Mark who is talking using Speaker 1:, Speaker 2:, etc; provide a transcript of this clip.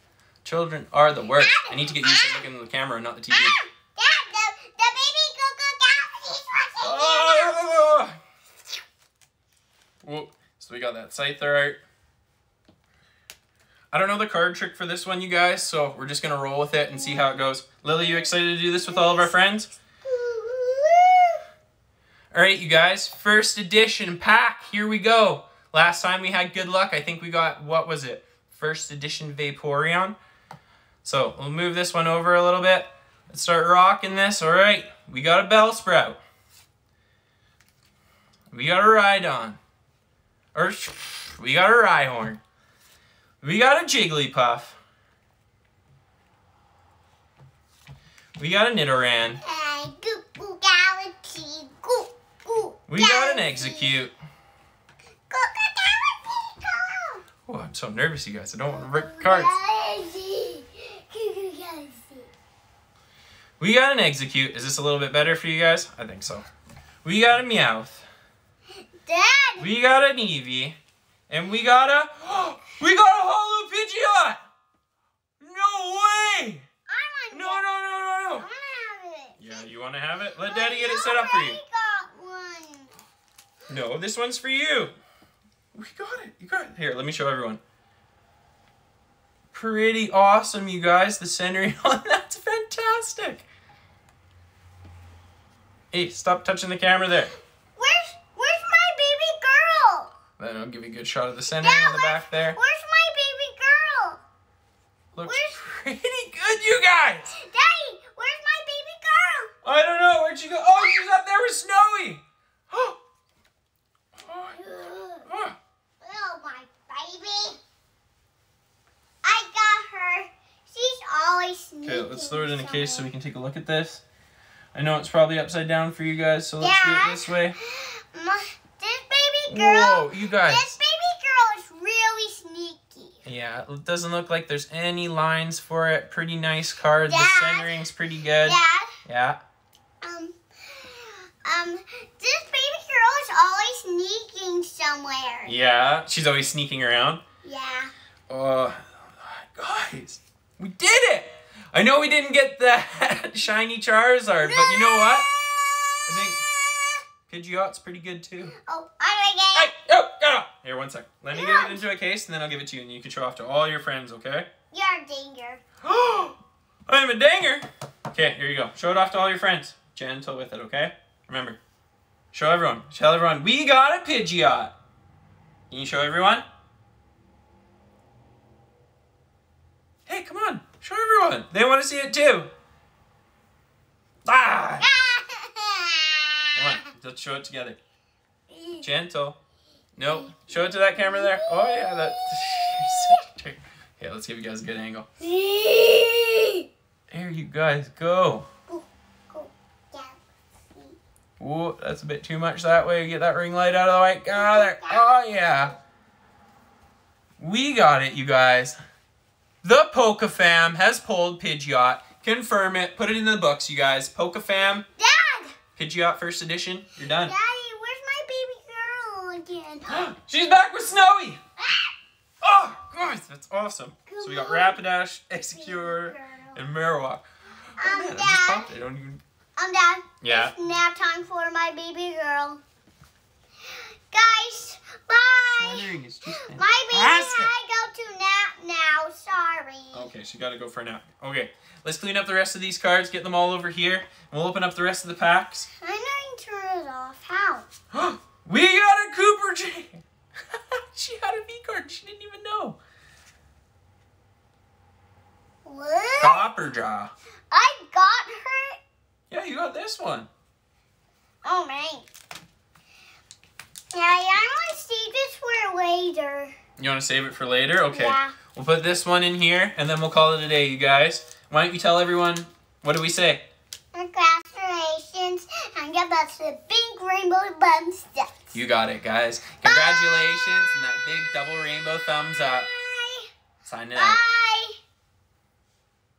Speaker 1: Children are the worst. I need to get used to looking at the camera and not the TV.
Speaker 2: Ah! Dad, the, the baby Google Galaxies watching
Speaker 1: Oh! Whoa. So we got that Scyther art. I don't know the card trick for this one, you guys, so we're just gonna roll with it and see how it goes. Lily, you excited to do this with all of our friends? All right, you guys, first edition pack. Here we go. Last time we had good luck. I think we got what was it? First edition Vaporeon. So we'll move this one over a little bit. Let's start rocking this. All right, we got a Bellsprout. We got a Rhydon. Or we got a Rhyhorn. We got a Jigglypuff. We got a Nidoran.
Speaker 2: Hey, Google Galaxy, goo, goo,
Speaker 1: We got an Exeggcute.
Speaker 2: Google Galaxy, go.
Speaker 1: Oh, I'm so nervous, you guys. I don't want to rip cards.
Speaker 2: Galaxy, Google Galaxy.
Speaker 1: We got an Exeggcute. Is this a little bit better for you guys? I think so. We got a Meowth.
Speaker 2: Dad,
Speaker 1: We got an Eevee. And we got a... We got a Holo Pidgeot! No way!
Speaker 2: I want
Speaker 1: No, no,
Speaker 2: that.
Speaker 1: no,
Speaker 2: I
Speaker 1: no, no.
Speaker 2: want to have it.
Speaker 1: Yeah, you want to have it? Let Daddy get it set up for you.
Speaker 2: I got one.
Speaker 1: No, this one's for you. We got it. You got it. Here, let me show everyone. Pretty awesome, you guys. The centering on that's fantastic. Hey, stop touching the camera there.
Speaker 2: Where's Where's my baby girl?
Speaker 1: Then I'll give you a good shot of the centering on the back there.
Speaker 2: Where's my baby girl?
Speaker 1: Looks
Speaker 2: where's-
Speaker 1: pretty good, you guys.
Speaker 2: Daddy, where's my baby girl?
Speaker 1: I don't know. Where'd she go? Oh, she's up there with Snowy. Oh. Oh. Oh.
Speaker 2: Oh, my baby. I got her. She's always sneaking.
Speaker 1: Okay, let's throw it in a case so we can take a look at this. I know it's probably upside down for you guys, so let's do it this way.
Speaker 2: Ma- This baby girl.
Speaker 1: Whoa, you guys.
Speaker 2: This baby girl is really sneaky.
Speaker 1: Yeah, it doesn't look like there's any lines for it. Pretty nice card. The centering's pretty good.
Speaker 2: Dad,
Speaker 1: Yeah.
Speaker 2: um, um, this baby girl is always sneaking somewhere.
Speaker 1: Yeah, she's always sneaking around.
Speaker 2: Yeah.
Speaker 1: Oh, guys, we did it! I know we didn't get that shiny Charizard, but you know what? Pidgeot's pretty good too.
Speaker 2: Oh, I
Speaker 1: Hey,
Speaker 2: like
Speaker 1: oh, get off! Here, one sec. Let me get it into a case and then I'll give it to you and you can show off to all your friends, okay?
Speaker 2: You're a danger.
Speaker 1: I'm a danger! Okay, here you go. Show it off to all your friends. Gentle with it, okay? Remember, show everyone. Tell everyone, we got a Pidgeot! Can you show everyone? Hey, come on. Show everyone. They want to see it too. Ah! Let's show it together. Gentle. Nope. Show it to that camera there. Oh yeah, that. Okay, let's give you guys a good angle. There you guys go. Whoa, that's a bit too much that way. Get that ring light out of the way. Oh, there. Oh yeah. We got it, you guys. The Pokefam has pulled Pidgeot. Confirm it. Put it in the books, you guys. Pokefam,
Speaker 2: Dad!
Speaker 1: Pidgeot first edition. You're done.
Speaker 2: Daddy, where's my baby girl again?
Speaker 1: She's back with Snowy. Oh, guys, that's awesome. So we got Rapidash, Exeggcute, and Marowak. Oh
Speaker 2: Um,
Speaker 1: man, I just
Speaker 2: Dad.
Speaker 1: popped it. I don't even.
Speaker 2: I'm dad.
Speaker 1: Yeah.
Speaker 2: It's nap time for my baby girl. Guys, bye.
Speaker 1: Just
Speaker 2: My baby. I go to nap now. Sorry.
Speaker 1: Okay, she got to go for a nap. Okay, let's clean up the rest of these cards, get them all over here, and we'll open up the rest of the packs.
Speaker 2: I'm going to turn it off. How?
Speaker 1: we got a Cooper J. she had a V card. She didn't even know.
Speaker 2: What?
Speaker 1: Copperajah.
Speaker 2: I got her.
Speaker 1: Yeah, you got this one.
Speaker 2: Oh man. Yeah, I want to see this for later.
Speaker 1: You want to save it for later? Okay.
Speaker 2: Yeah.
Speaker 1: We'll put this one in here, and then we'll call it a day, you guys. Why don't you tell everyone, what do we say?
Speaker 2: Congratulations, and get back to the pink rainbow bum steps.
Speaker 1: You got it, guys. Congratulations, and that big double rainbow thumbs up.
Speaker 2: Bye.
Speaker 1: Sign it out.
Speaker 2: Bye.